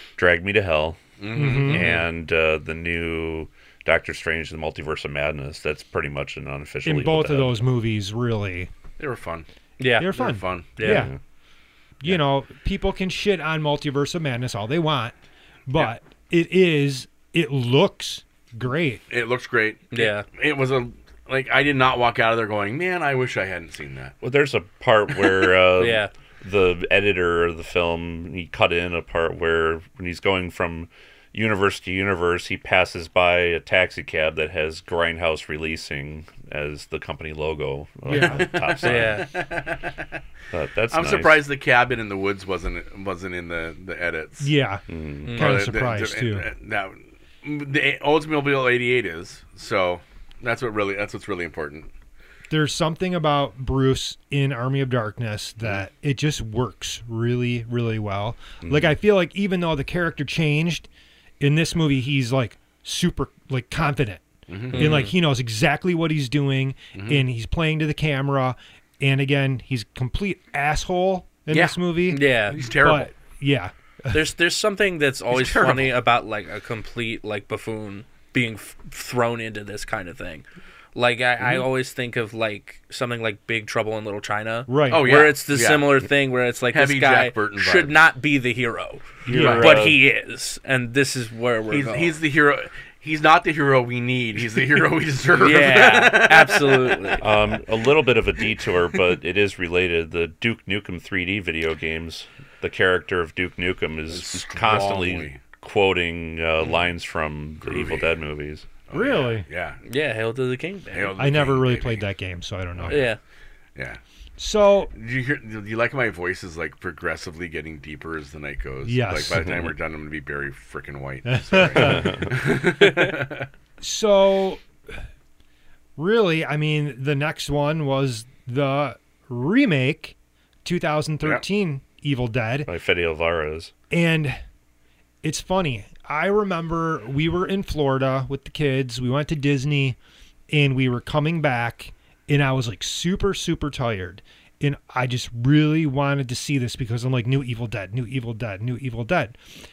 Drag Me to Hell Mm-hmm. and uh, the new Doctor Strange: The Multiverse of Madness. That's pretty much an unofficial. In Evil both of Dead. those movies, really. They were fun. Yeah. They're They were fun. fun. Yeah. You know, people can shit on Multiverse of Madness all they want, but it is, it looks great. It looks great. Yeah. It was a like I did not walk out of there going, man, I wish I hadn't seen that. Well, there's a part where uh, Yeah. the editor of the film he cut in a part where when he's going from universe to universe, he passes by a taxi cab that has Grindhouse Releasing as the company logo. uh, Yeah. on the top side. Yeah. But that's I'm nice. surprised the cabin in the woods wasn't wasn't in the the edits. Yeah, Or kind of the- Mm. the- surprised the- uh, too. That mm, the Oldsmobile '88 is so. That's what really. That's what's really important. There's something about Bruce in Army of Darkness Mm-hmm. that it just works really, really well. Mm-hmm. Like I feel like even though the character changed in this movie, he's like super like confident Mm-hmm. and like he knows exactly what he's doing and he's playing to the camera. And again, he's a complete asshole in Yeah. this movie. Yeah. He's terrible. But yeah, There's there's something that's always terrible. funny about like a complete like buffoon being f- thrown into this kind of thing. Like I, I always think of like something like Big Trouble in Little China. right. Oh, yeah. Where it's the yeah. similar thing where it's like Heavy this guy Jack Burton should vibes. not be the hero, You're, but uh, he is, and this is where we're He's going. he's the hero. He's not the hero we need. He's the hero we deserve. yeah, absolutely. Um, a little bit of a detour, but it is related. The Duke Nukem 3D video games, the character of Duke Nukem is strongly- Mm-hmm. constantly quoting uh, lines from the Evil Dead movies. really? Oh, Yeah. yeah, hail to the king. man. Hail to the I never king, really baby. played that game, so I don't know. Yeah, Yeah. So Do you hear? Do you like my voice is like progressively getting deeper as the night goes? Yes. Like by the time we're done, I'm gonna be very freaking white. Sorry. so really i mean the next one was the remake 2013 evil dead By Fede Alvarez. and it's funny i remember we were in florida with the kids we went to disney and we were coming back and i was like super super tired and i just really wanted to see this because i'm like new evil dead new evil dead new evil dead